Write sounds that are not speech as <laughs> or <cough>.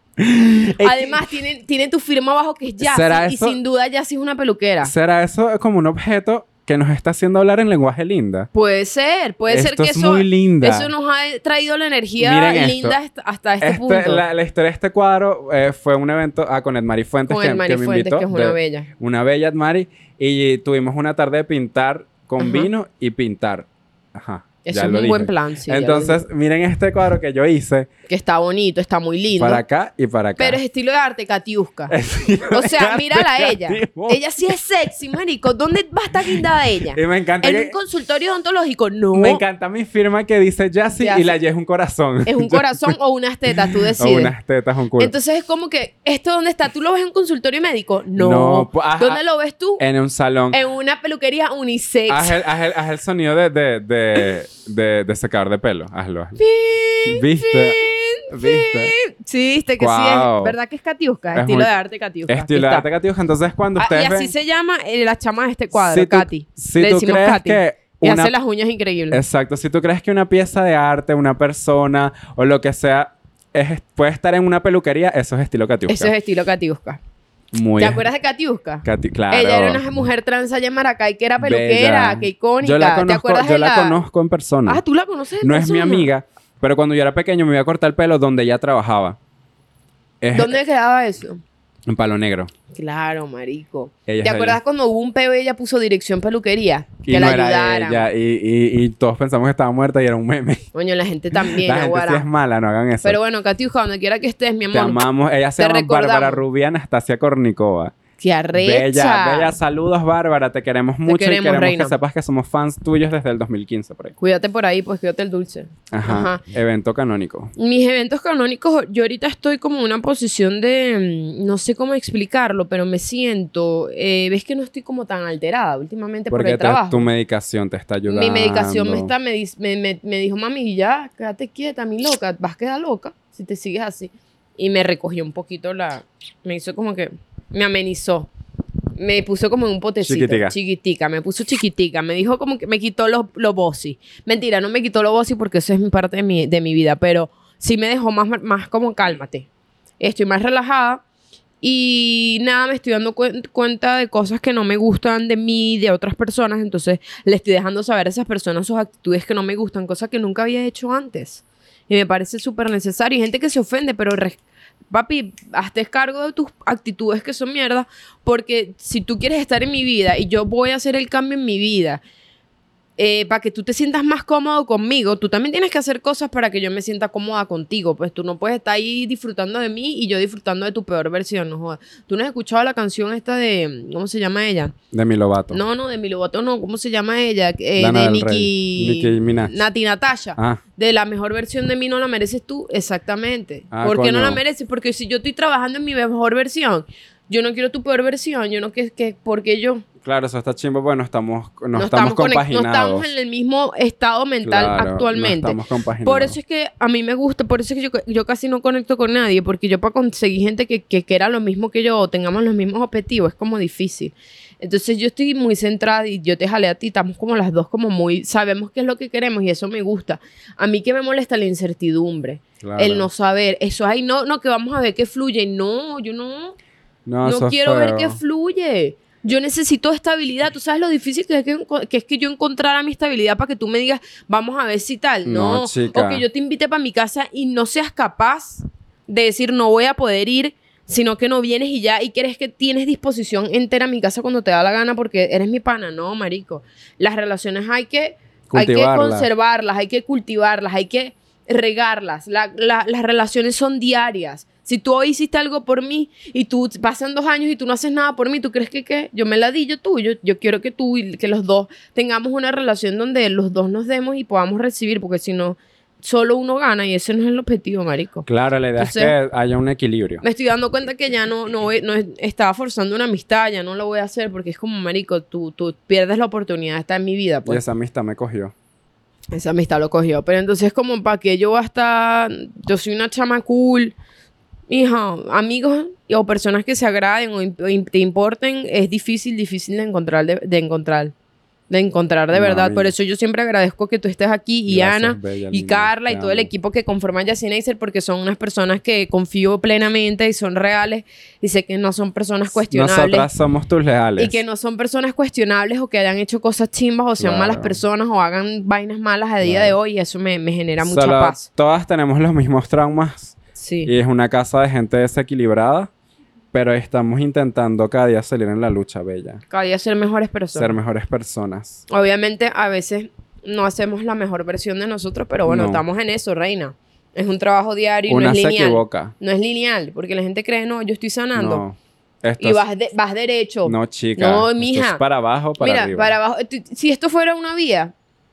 Además, tiene, tiene tu firma abajo que es ¿Será Jassy y eso? sin duda Jassy es una peluquera. ¿Será eso como un objeto que nos está haciendo hablar en lenguaje linda? Puede ser, puede ser Esto que es eso, muy linda. eso nos ha traído la energía Miren esto. linda hasta- hasta este, Este- punto. la, la historia de este cuadro eh, fue un evento ah, con Edmari Fuentes, con que, el Mari que me Fuentes, invitó. que es una de- bella. una bella Edmari. Y tuvimos una tarde de pintar con Ajá. vino y pintar. Ajá. Eso ya es un lo dije. buen plan, sí. ya lo Entonces, miren este cuadro que yo hice dije. Que está bonito, está muy lindo. para acá y para acá. Pero es estilo de arte, <laughs> Katiuska. O o sea, mírala a ella. Ella sí es sexy, marico. ¿Dónde va a <laughs> estar guindada ella? Y me encanta En que- un consultorio odontológico. No. me encanta mi firma que dice Jassy Jassy. y la Y es un corazón. Es <laughs> un corazón o unas tetas, tú o decides. unas tetas, un culo. Entonces es como que, ¿esto dónde está? ¿Tú lo ves en un consultorio médico? No. No, pues, ajá. ¿Dónde lo ves tú? En, en un salón. una peluquería unisex. Haz el, haz el- haz el sonido de, de, de, de, de secar de pelo. Hazlo. hazlo. ¿Viste? ¿Viste? Sí, viste que sí es. Guau. ¿Verdad que es Katiuska? Es estilo muy- de arte Katiuska. Estilo de arte catiuja. Entonces, cuando Ah, y ustedes así ven... se llama eh, la chama de este cuadro, si tú- Katy. si Le tú decimos crees Katy. que Y una- hace las uñas increíbles. Exacto. Si tú crees que una pieza de arte, una persona o lo que sea es- puede estar en una peluquería, eso es estilo Katiuska. Eso es estilo Katiuska. Muy ¿Te acuerdas de Katiuska? Kati- claro. Ella era una mujer trans allá en Maracay que era peluquera, Bella. que icónica. Yo la conozco, ¿Te acuerdas yo de la conozco en persona. Ah, tú la conoces. en no es mi persona? amiga, Pero cuando yo era pequeño me iba a cortar el pelo donde ella trabajaba. Es- ¿Dónde quedaba eso? En Palo Negro. Claro, marico. Ella ¿Te es acuerdas ella. cuando hubo un peo y ella puso dirección peluquería? Que y la no era ayudaran. ella, Y, y- y todos pensamos que estaba muerta y era un meme. Coño, la gente también, La gente sí aguara. es mala, no hagan eso. Pero bueno, Katiuska, donde quiera que estés, mi amor. Te amamos. Ella se Te llama Bárbara recordamos. Rubia Anastasia Kornikova. Qué arrecha. Bella, bella, saludos Bárbara, te queremos mucho y queremos, queremos reina. que sepas que somos fans tuyos desde el 2015 por ahí. Cuídate por ahí, pues cuídate el dulce. Ajá. Ajá. Este Evento canónico. Mis eventos canónicos, yo ahorita estoy como en una posición de, mm, no sé cómo explicarlo, pero me siento, eh, ves que no estoy como tan alterada últimamente por Porque el te- trabajo. tu medicación te está ayudando. Mi medicación me, está, me, dis- me, me- me dijo, mami, ya, quédate quieta, mi loca, vas a quedar loca si te sigues así. Y me recogió un poquito la, me hizo como que, me amenizó. Me puso como en un potecito. Chiquitica. Chiquitica, me puso chiquitica. Me dijo como que me quitó los, los bosis. Mentira, no me quitó los bosis porque eso es mi parte de mi, de mi vida, pero sí me dejó más, más como cálmate. Estoy más relajada. Y nada, me estoy dando cuen- cuenta de cosas que no me gustan de mí, de otras personas. Entonces, le estoy dejando saber a esas personas sus actitudes que no me gustan, cosas que nunca había hecho antes. Y me parece súper necesario. Y gente que se ofende, pero res- papi, hazte cargo de tus actitudes que son mierda. Porque si tú quieres estar en mi vida y yo voy a hacer el cambio en mi vida, eh, para que tú te sientas más cómodo conmigo, tú también tienes que hacer cosas para que yo me sienta cómoda contigo. Pues tú no puedes estar ahí disfrutando de mí y yo disfrutando de tu peor versión, no jodas. Tú no has escuchado la canción esta de, ¿cómo se llama ella? De mi lobato. No, no, de Milo Boto, no, ¿cómo se llama ella? Eh, Lana de del Nicki... Rey. Nicki Minaj. Nati Natasha. Ah, De la mejor versión de mí no la mereces tú, exactamente. Ah, ¿Por qué no coño. la mereces? Porque si yo estoy trabajando en mi mejor versión, yo no quiero tu peor versión, yo no que, que porque yo claro, eso está chimbo porque no estamos, no no estamos, conect- no compaginados. estamos en el mismo estado mental Claro, no actualmente. estamos compaginados. Por eso es que a mí me gusta, por eso es que yo, yo casi no conecto con nadie, porque yo para conseguir gente que, que quiera lo mismo que yo o tengamos los mismos objetivos es como difícil. Entonces yo estoy muy centrada y yo te jalé a ti, estamos como las dos como muy, sabemos qué es lo que queremos y eso me gusta. A mí que me molesta la incertidumbre, Claro. el no saber, eso ay no, no, que vamos a ver qué fluye, no, yo no, No, eso no es quiero ver feo. que fluye. Yo necesito estabilidad. Tú sabes lo difícil que es que, enco- que es que yo encontrara mi estabilidad para que tú me digas, vamos a ver si tal. No, No, chica. o que yo te invite para mi casa y no seas capaz de decir, no voy a poder ir, sino que no vienes y ya, y crees que tienes disposición entera a mi casa cuando te da la gana porque eres mi pana. No, marico. Las relaciones hay que, hay que Cultivarlas. conservarlas, hay que cultivarlas, hay que regarlas. La- la- las relaciones son diarias. Si tú hoy hiciste algo por mí y tú pasan dos años y tú no haces nada por mí, ¿tú crees que qué? Yo me la di, yo tú, yo, yo quiero que tú y que los dos tengamos una relación donde los dos nos demos y podamos recibir, porque si no, solo uno gana y ese no es el objetivo, marico. Claro, la idea es Entonces- que haya un equilibrio. Me estoy dando cuenta que ya no, no, voy- no es- estaba forzando una amistad, ya no lo voy a hacer porque es como, marico, tú, tú pierdes la oportunidad de estar en mi vida, Y pues. esa amistad me cogió. Esa amistad lo cogió. Pero entonces, como, ¿para que yo voy a estar? Yo soy una chama cool. Hija, amigos y- o personas que se agraden o, im- o im- te importen, es difícil, difícil de encontrar, de, de encontrar. De encontrar de No, verdad. amiga. Por eso yo siempre agradezco que tú estés aquí y Gracias, Ana bella, y linda, Carla te y todo el amo. equipo que conforman Yacineiser porque son unas personas que confío plenamente y son reales y sé que no son personas cuestionables. Nosotras somos tus leales. Y que no son personas cuestionables o que hayan hecho cosas chimbas o sean Claro. malas personas o hagan vainas malas a día Claro. de hoy y eso me, me genera mucha Solo paz. Todas tenemos los mismos traumas Sí. y es una casa de gente desequilibrada, pero estamos intentando cada día salir en la lucha, Bella. Cada día ser mejores personas. Ser mejores personas. Obviamente a veces no hacemos la mejor versión de nosotros, pero bueno, No. estamos en eso, reina. Es un trabajo diario y Una no es se lineal. equivoca. No es lineal, porque la gente cree, no, yo estoy sanando. No. Esto Y es- vas, de- vas derecho. No, chica. No, Esto mija. es para abajo, para Mira, arriba. para abajo. Tú- Si esto fuera una vía,